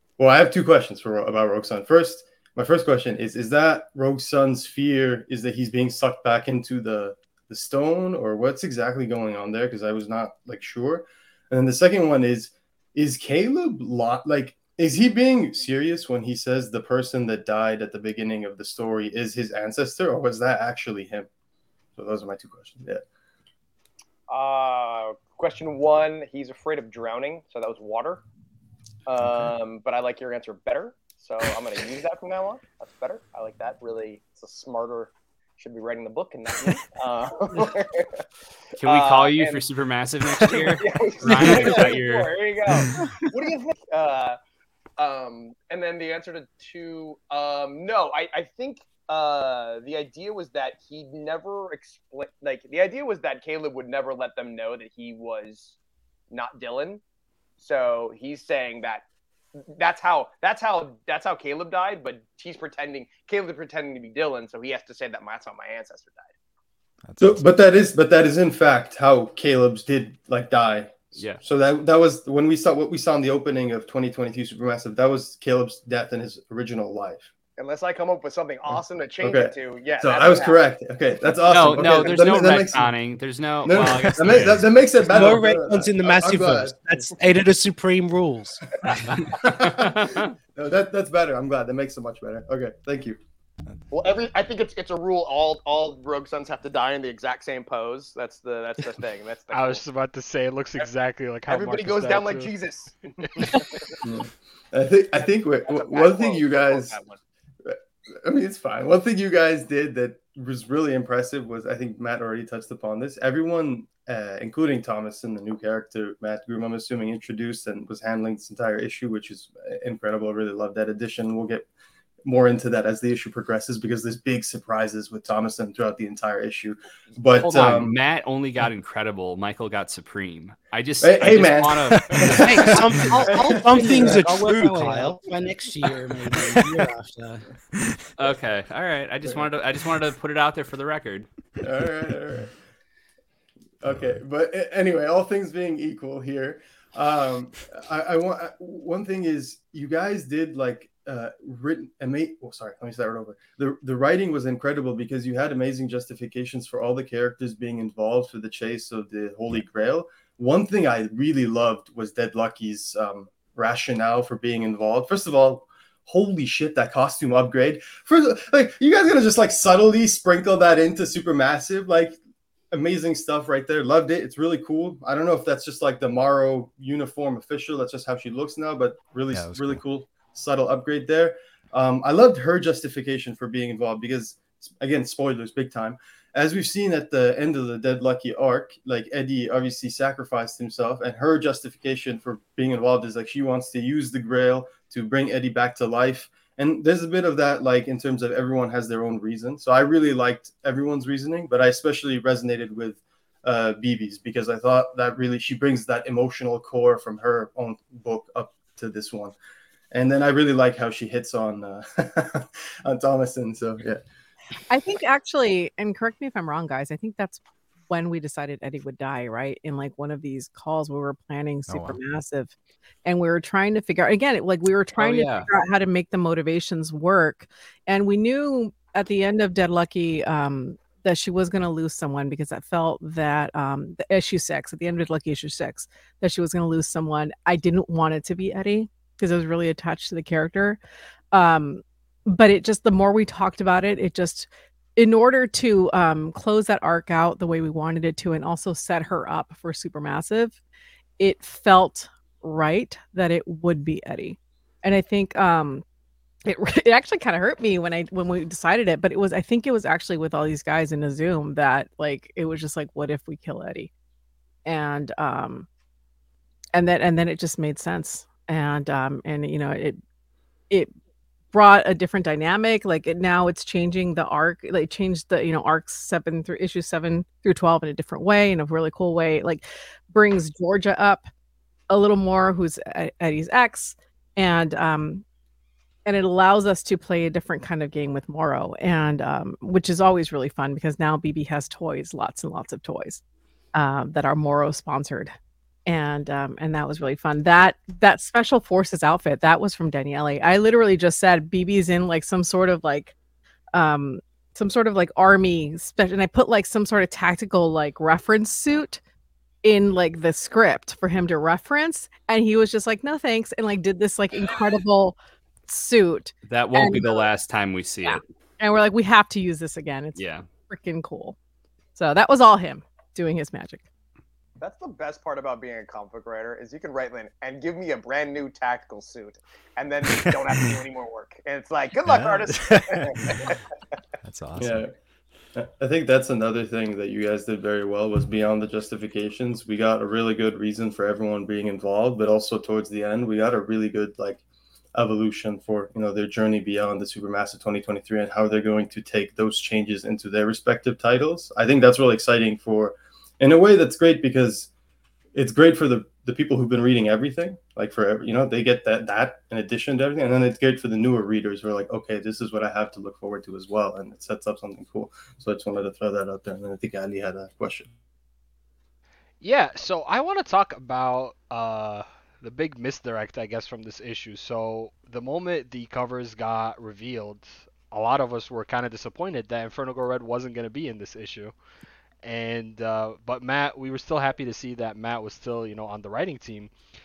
well, I have two questions for about Rogue Sun. First, my first question is: Is that Rogue Sun's fear? Is that he's being sucked back into the the stone, or what's exactly going on there? Because I was not like sure. And then the second one is: Is Caleb lot like? Is he being serious when he says the person that died at the beginning of the story is his ancestor, or was that actually him? So those are my two questions. Yeah. Uh, question one: He's afraid of drowning, so that was water. Um, okay. But I like your answer better. So I'm going to use that from now on. That's better. I like that. Really, it's a smarter. Should be writing the book and not me. Uh, Can we call uh, you and, for Supermassive next year? Ryan, is that your... There you go. What do you think? Uh, um, and then the answer to two, um, no, I, I think uh, the idea was that he never explain like the idea was that Caleb would never let them know that he was not Dylan so he's saying that that's how that's how that's how Caleb died, but he's pretending Caleb pretending to be Dylan, so he has to say that that's how my ancestor died. so, but that is but that is in fact how Caleb's did like die. Yeah. So that that was when we saw what we saw in the opening of 2022 Supermassive. That was Caleb's death in his original life unless I come up with something awesome to change okay. it to. Yeah. So I was correct. Okay, that's awesome. No, okay. no, there's that, no retconning. There's no. no, well, that, makes, that, that, makes it better. No retcons in the Massiverse. That's editor supreme rules. no, that that's better. I'm glad. That makes it much better. Okay, thank you. Well, every I think it's it's a rule. All all Rogue Suns have to die in the exact same pose. That's the that's the thing. That's the I was about to say it looks exactly like how everybody Marcus goes down like Jesus. I think I think one thing you guys I mean, it's fine. One thing you guys did that was really impressive was I think Matt already touched upon this. Everyone, uh, including Thomas and the new character Mat Groom, I'm assuming introduced and was handling this entire issue, which is incredible. I really love that addition. We'll get more into that as the issue progresses because there's big surprises with Thomason throughout the entire issue. But Hold on, um, Matt only got incredible. Michael got supreme. I just, hey, I hey just man, wanna... hey, some, I'll, I'll some things are true, Kyle. By next year, maybe year after. Okay, all right. I just wanted to, I just wanted to put it out there for the record. All right, all right. Okay, but anyway, all things being equal here, um, I, I want one thing is you guys did like uh, written amazing. Oh, sorry, let me start over. The the writing was incredible because you had amazing justifications for all the characters being involved for the chase of the Holy Grail. One thing I really loved was Dead Lucky's um, rationale for being involved. First of all, holy shit, that costume upgrade. First, like you guys gonna just like subtly sprinkle that into Supermassive, like amazing stuff right there. Loved it. It's really cool. I don't know if that's just like the Morrow uniform official. That's just how she looks now, but really, yeah, really cool. cool subtle upgrade there. Um, I loved her justification for being involved because, again, spoilers big time. As we've seen at the end of the Dead Lucky arc, like Eddie obviously sacrificed himself, and her justification for being involved is like she wants to use the Grail to bring Eddie back to life. And there's a bit of that, like in terms of everyone has their own reason. So I really liked everyone's reasoning, but I especially resonated with uh, BB's because I thought that really she brings that emotional core from her own book up to this one and then I really like how she hits on uh, on Thomason. So yeah, I think actually, and correct me if I'm wrong, guys. I think that's when we decided Eddie would die, right? In like one of these calls, we were planning super oh, wow. massive, and we were trying to figure out again, like we were trying oh, yeah. to figure out how to make the motivations work, and we knew at the end of Dead Lucky. Um, that she was going to lose someone because I felt that um, the issue six at the end of Lucky issue six that she was going to lose someone. I didn't want it to be Eddie because I was really attached to the character. Um, but it just the more we talked about it, it just in order to um, close that arc out the way we wanted it to, and also set her up for Supermassive, it felt right that it would be Eddie. And I think um, it it actually kind of hurt me when I when we decided it, but it was I think it was actually with all these guys in a Zoom that like it was just like, what if we kill Eddie? And um, and then and then it just made sense, and um, and you know it it brought a different dynamic. Like it, now it's changing the arc, like changed the you know arcs seven through issue seven through twelve in a different way, in a really cool way. Like brings Georgia up a little more, who's Eddie's ex, and um and it allows us to play a different kind of game with Morrow, and um, which is always really fun because now BB has toys, lots and lots of toys um, that are Morrow sponsored, and um, and that was really fun. That that special forces outfit that was from Daniele. I literally just said BB's in like some sort of like um some sort of like army special, and I put like some sort of tactical like reference suit in like the script for him to reference and he was just like no thanks and like did this like incredible suit that won't and, be the last time we see yeah. it and we're like we have to use this again it's yeah freaking cool so that was all him doing his magic that's the best part about being a comic writer is you can write in and give me a brand new tactical suit and then don't have to do any more work and it's like good luck Yeah. artist That's awesome. Yeah. I think that's another thing that you guys did very well was beyond the justifications. We got a really good reason for everyone being involved, but also towards the end, we got a really good like evolution for you know their journey beyond the Supermassive 2023 and how they're going to take those changes into their respective titles. I think that's really exciting for, in a way, that's great because it's great for the the people who've been reading everything like for you know they get that that in addition to everything. And then it's great for the newer readers who are like okay this is what i have to look forward to as well. And it sets up something cool. So i just wanted to throw that out there. And i think ali had a question. Yeah, so I want to talk about uh, the big misdirect, I guess, from this issue. So the moment the covers got revealed, a lot of us were kind of disappointed that Inferno Girl Red wasn't going to be in this issue. And uh, but Matt, we were still happy to see that Matt was still, you know, on the writing team.